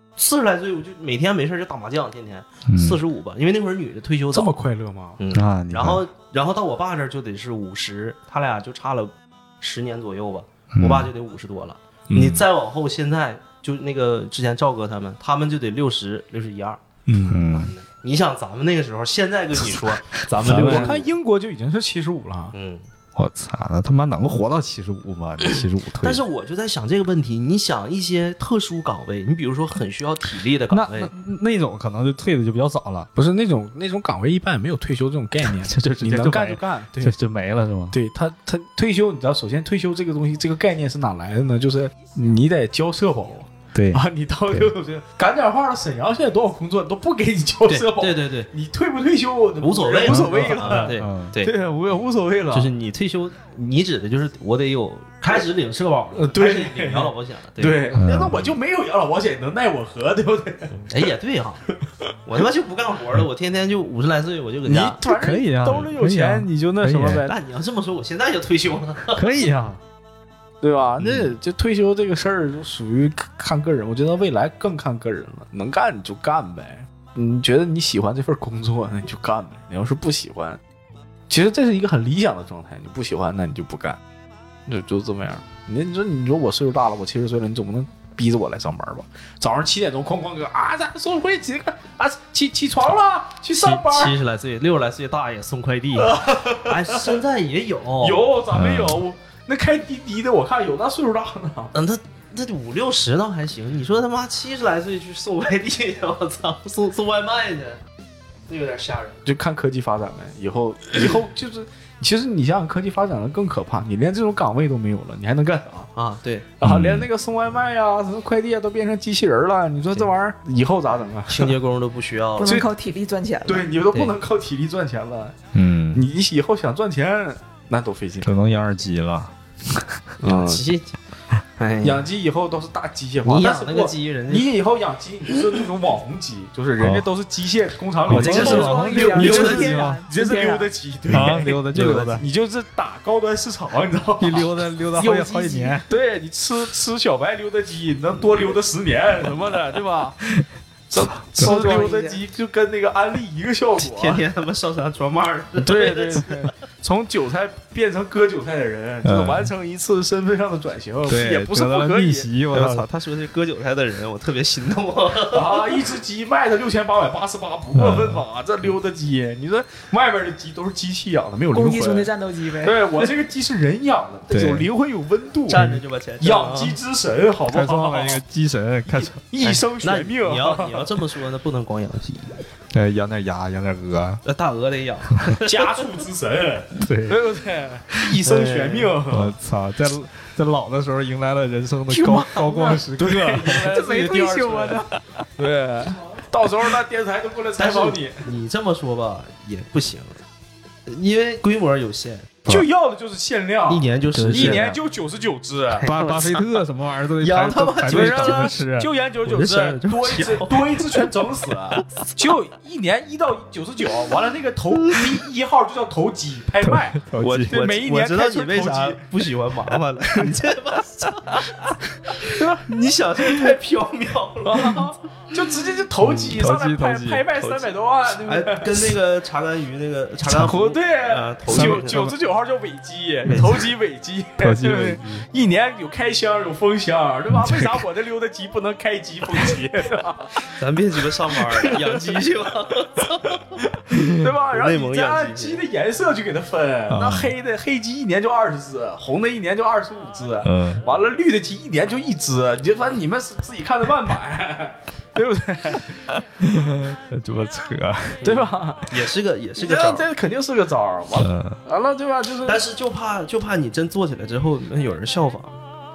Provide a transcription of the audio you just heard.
四十来岁，我就每天没事就打麻将，天天嗯嗯四十五吧，因为那会儿女的退休这早么，快乐吗？嗯，啊，你看然后然后到我爸这儿就得是五十，他俩就差了十年左右吧，嗯我爸就得五十多了。你再往后，现在就那个之前赵哥他们，他们就得六十六十一二。嗯，你想咱们那个时候，现在跟你 说，咱们咱六们十，我看英国就已经是七十五了，嗯，我操，那他妈能活到七十五吗？你七十五退，但是我就在想这个问题，你想一些特殊岗位，你比如说很需要体力的那岗位那，那种可能就退的就比较早了，不是那种那种岗位一般也没有退休这种概念，这 就直你接能就干就没干，对就就没了是吗？对他，他退休，你知道，首先退休这个东西，这个概念是哪来的呢？就是你得交社保对啊，你到六十岁，赶点话了，沈阳现在多少工作都不给你交对社保，对对对，你退不退休无所谓，无所谓啊了，对嗯对，对，无无所谓了，就是你退休，你指的就是我得有开始领社保呃了，对开始领养老保险了，对。对，嗯那我就没有养老保险，能奈我何，对不对？哎也对哈，我他妈就不干活了，我天天就五十来岁我就搁你家。反正可以啊兜里有可以啊钱你就那什么可以呗，那你要这么说，我现在就退休了。 可以啊，对吧？那就退休这个事儿就属于看个人，我觉得未来更看个人了，能干你就干呗。你觉得你喜欢这份工作，那你就干呗。你要是不喜欢，其实这是一个很理想的状态。你不喜欢，那你就不干，就就这么样。你你说你说我岁数大了，我七十岁了，你总不能逼着我来上班吧？早上七点钟哐哐哥啊，咱送回几个啊，起起床了，去七上班。七十来岁、六十来岁大爷送快递，哎，现在也有有， 有咋没有？那开滴滴的，我看有那岁数大的。嗯，他那五六十倒还行，你说他妈七十来岁去送快递去， 我操，送送外卖去，这有点吓人。就看科技发展呗。以后以 后就是，其实你想想，科技发展的更可怕，你连这种岗位都没有了，你还能干啥？啊，对，啊，连那个送外卖呀、什么快递啊，都变成机器人了。你说这玩意儿以后咋 整啊？清洁工都不需要不 了。能靠体力赚钱了。对你都不能靠体力赚钱了，嗯，你以后想赚钱那都费劲。只能养耳机了。嗯，鸡，哎呀，养鸡以后都是大机械化，你但养是那个不鸡，人家你以后养鸡，你是那种网红鸡，就是人家都是机械工厂里哦这的工个作是人员，网红溜溜达达鸡鸡吗你这是溜达鸡，对啊溜达就溜达 你就是打高端市场，你知道一吗？溜达溜达 好几好几年，对你吃吃小白溜达鸡，你能多溜达十年什么的，对吧？这吃溜达鸡就跟那个安利一个效天果。天他妈上山装帽儿的，对对对，从韭菜变成割韭菜的人，嗯就是完成一次身份上的转型，对，也不是得不了可逆以袭，我我操操！！他说这割韭菜的人，我特别 心动啊。啊！一只鸡卖它六千八百八十八，不过分吧？这溜达鸡，你说外边的鸡都是机器养的，没有灵公益村的魂。战斗机呗。对我这个鸡是人养的，对有灵魂，有温度。站着就把钱挣了养啊鸡之神，好不开创好了？一个鸡神，开 创一生哎那悬你命。要你要这么说，那不能光养鸡，呃养点鸭，养点鹅， 那大鹅 得养。家畜之神，对，对不对？一生悬命，我操，在在老的时候迎来了人生的高高光时 刻，啊 这没退休啊对，到时候那电视台都过来采访你，你这么说吧也不行，因为规模有限，就要的就是限量啊一，年就十一只年就九十九只。巴巴菲特什么玩意儿 都得养排他妈排几队个怎么吃？就研九十九啊我这只事儿，就多一只多一只全整死，啊 就一年一到九十九，完了那个头第一号就叫头鸡拍卖，我对每一年我知道开你春为投啥鸡，不喜欢麻烦了， 你这把你想象太缥缈了，就直接就投机嗯上来投机拍投机拍卖三百多万，对不哎对？，跟那个查干鱼那 个查干湖不对啊，头九鸡九十九号叫尾鸡，尾鸡头鸡尾 鸡，投机对不尾对机，一年有开箱有封箱，对 吧？为啥我这溜达鸡不能开鸡封鸡，咱别鸡巴上班了，养鸡去 吧。对吧？然后内蒙啊你再养按鸡鸡的颜色去给它分，那黑的黑鸡一年就二十只，红的一年就二十五只，嗯，完了绿的鸡一年就一只，你就反正你们自己看着办吧。 对不对？这么 扯，对吧？也是个也是个这招儿。这肯定是个招儿，完了嗯，完了，对吧？就是但是就怕就怕你真做起来之后，那有人效仿，